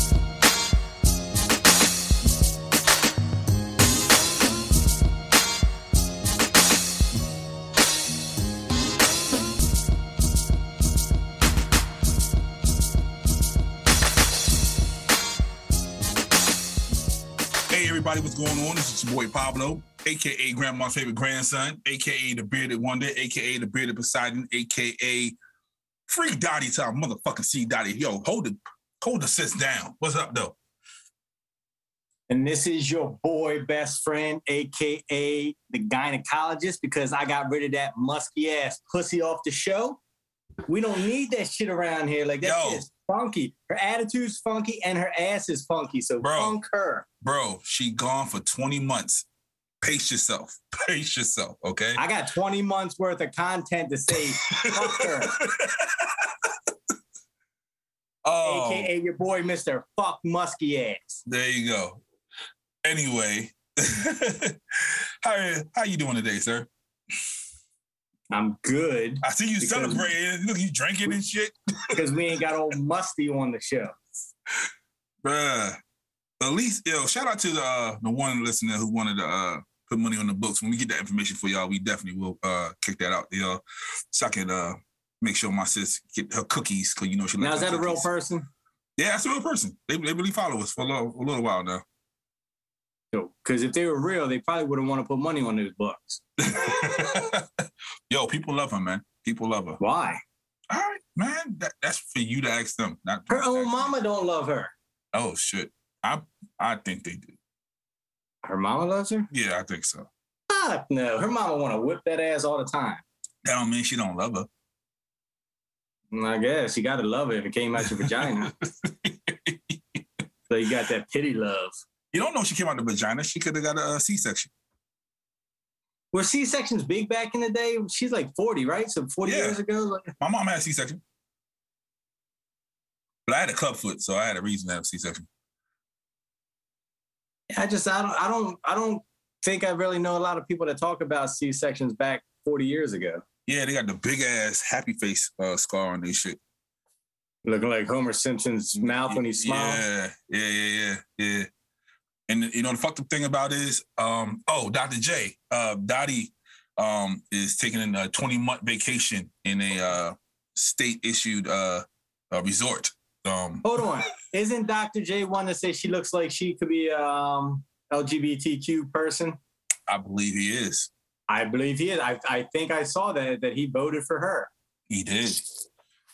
Hey everybody, what's going on? This is your boy Pablo, aka Grandma's favorite grandson, aka the bearded wonder, aka the bearded Poseidon, aka Freak Dottie to our motherfucking C Dottie. Yo, hold the hold the sis down. What's up though? And this is your boy best friend, aka the gynecologist, because I got rid of that musky ass pussy off the show. We don't need that shit around here. Like that Yo. shit is funky. Her attitude's funky and her ass is funky. So Bro. funk her. Bro, she gone for 20 months. Pace yourself. Pace yourself, okay? I got 20 months worth of content to say fuck her. oh, AKA your boy, Mr. Fuck Musky Ass. there you go. Anyway, how, how you doing today, sir? I'm good I see you Because- celebrating. Look, you drinking and shit. because we ain't got old Musty on the show. Bruh. At least, yo, shout out to the uh, the one listener who wanted to uh, put money on the books. When we get that information for y'all, we definitely will uh, kick that out, y'all. So I can uh, make sure my sis get her cookies, cause you know she. Now, likes is that her a real cookies. person? Yeah, that's a real person. They, they really follow us for a little, a little while now. Because if they were real, they probably wouldn't want to put money on those bucks. yo, people love her, man. People love her. Why? All right, man. That, that's for you to ask them. Not Her not ask own me. mama don't love her. Oh shit. I I think they do. Her mama loves her? Yeah, I think so. Fuck no. Her mama want to whip that ass all the time. That don't mean she don't love her. And Mm, I guess you got to love it if it came out your vagina. so you got that pity love. You don't know she came out the vagina. She could have got a, uh C-section. Were C sections big back in the day? She's like 40, right? So 40 Yeah. years ago? Like, My mom had a C-section, but I had a club foot, so I had a reason to have a C-section. I just, I don't, I don't, I don't think I really know a lot of people that talk about C sections back 40 years ago. Yeah, they got the big ass happy face uh, scar on their shit. Looking like Homer Simpson's mouth when he smiles. Yeah, yeah, yeah, yeah, yeah. And you know the fucked up thing about it is, um, oh, Dr. J, uh, Dottie, um, is taking a 20 month vacation in a uh, state issued uh, uh, resort. Um, Hold on. Isn't Dr. J one that says she looks like she could be um LGBTQ person? I believe he is. I believe he is. I, I think I saw that that he voted for her. He did.